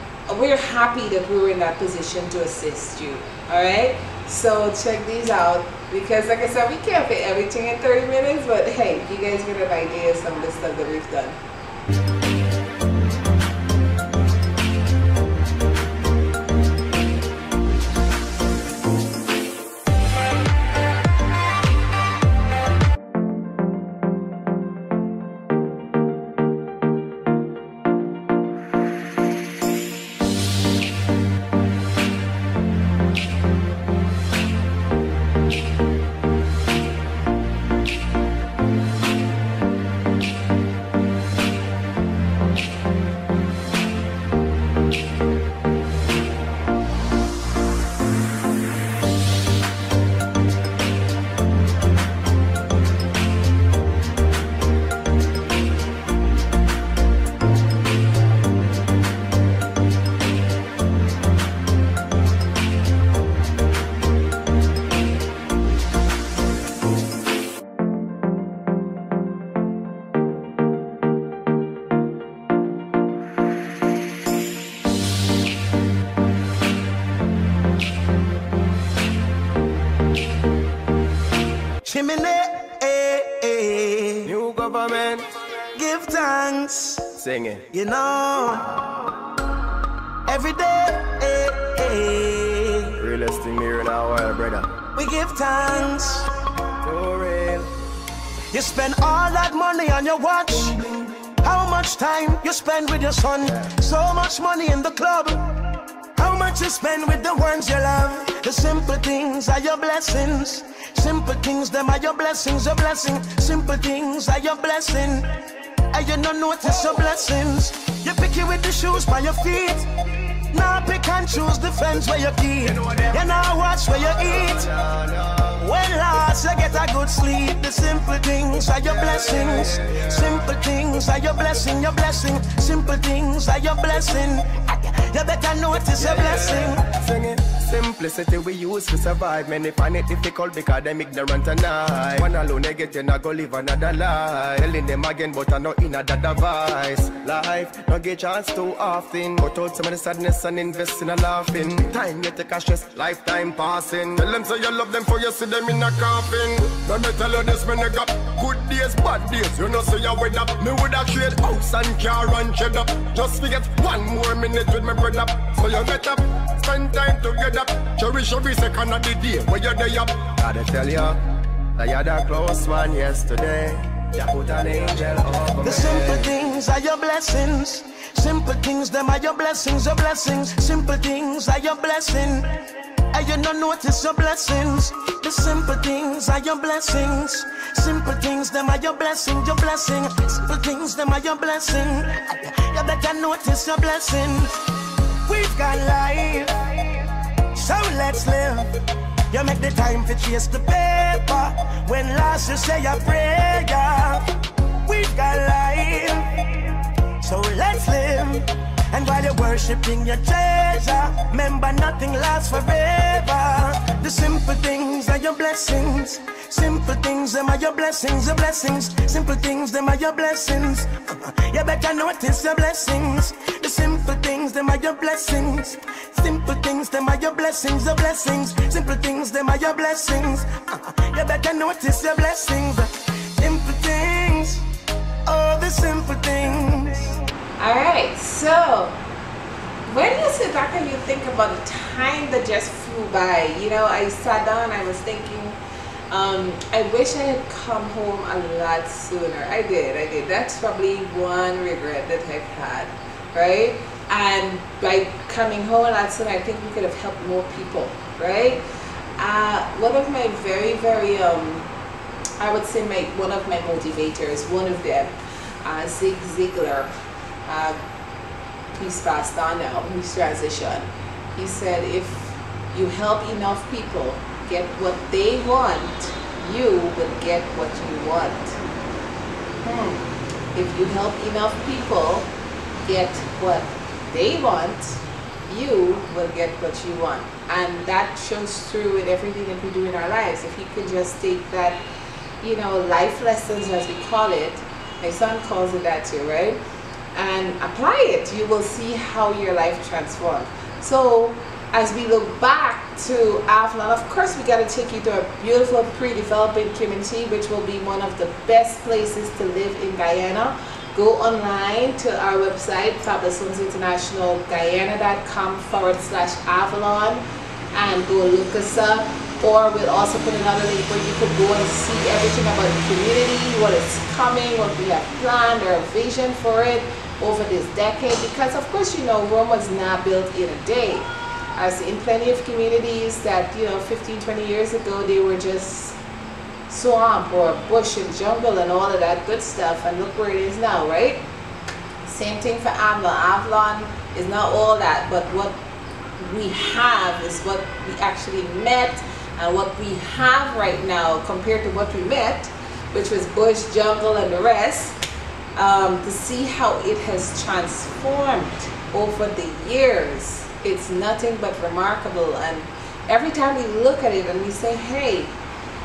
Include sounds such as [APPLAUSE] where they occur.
we're happy that we were in that position to assist you. All right. So check these out because like I said, we can't fit everything in 30 minutes, but hey, you guys get an idea of some of the stuff that we've done. Thanks, Sing it. you know. Every day, eh, eh. Realest thing here in our world, brother. We give thanks. For real. You spend all that money on your watch. How much time you spend with your son? So much money in the club. How much you spend with the ones you love? The simple things are your blessings. Simple things, them are your blessings, your blessing. Simple things are your blessing. And you don't notice your blessings. You pick it with the shoes by your feet. Now pick and choose the friends where you keep. You now watch where you eat. When last you get a good sleep, the simple things are your blessings. Simple things are your blessing, your blessing. Simple things are your blessing. You better notice your blessing. Sing it. Simplicity we use to survive. Many find it difficult because them ignorant and I. One alone they get you not go live another life. Telling them again, but I know in a that device. Life, no get chance too often. But out some of the sadness and invest in a laughing. Time you take a stress, lifetime passing. Tell them say you love them for you see them in a coffin. Let me tell you this, man, nigga. Good days, bad days, you know say you win up. Me woulda trade house and car and cheddar. Just forget one more minute with my brother. So you get up, spend time together. Cherish every second of the day where you're there. Gotta tell you, that you're the close one yesterday. You put an angel over The simple things are your blessings. Simple things, them are your blessings, your blessings. Simple things are your blessing. And you don't notice your blessings. The simple things are your blessings. Simple things, them are your blessing, your blessing. Simple things, them are your blessing. You better notice your blessings. We've got life, so let's live. You make the time to chase the paper. When last you say a prayer, we've got life, so let's live. And while you're worshiping your treasure, remember nothing lasts forever. The simple things are your blessings. Things, them are your blessings, your blessings. Simple things, them are your blessings. [LAUGHS] You better notice your blessings. The simple things, them are your blessings. Simple things, them are your blessings, your blessings. Simple things, them are your blessings. [LAUGHS] You better notice your blessings. Simple things, all the simple things. All right, so when you sit back and you think about the time that just flew by, you know, I sat down, I was thinking, um, I wish I had come home a lot sooner. I did, I did. That's probably one regret that I've had, right? And by coming home a lot sooner, I think we could have helped more people, right? Uh, one of my very, very, um, I would say my one of my motivators, one of them, uh, Zig Ziglar, uh, he's passed on now, he's transitioned. He said, if you help enough people get what they want, you will get what you want. Hmm. If you help enough people get what they want, you will get what you want. And that shows through in everything that we do in our lives. If you can just take that, you know, life lessons as we call it, my son calls it that too, right? And apply it, you will see how your life transforms. So as we look back to Avalon, of course we got to take you to a beautiful pre-developing community, which will be one of the best places to live in Guyana. Go online to our website, Fabulous Homes International, guyana.com forward slash Avalon, and go look us up. Or we'll also put another link where you could go and see everything about the community, what is coming, what we have planned, our vision for it over this decade. Because of course, you know, Rome was not built in a day. I've seen plenty of communities that, you know, 15, 20 years ago, they were just swamp or bush and jungle and all of that good stuff. And look where it is now, right? Same thing for Avalon. Avalon is not all that, but what we have is what we actually met and what we have right now compared to what we met, which was bush, jungle, and the rest, um, to see how it has transformed over the years. It's nothing but remarkable. And every time we look at it and we say, hey,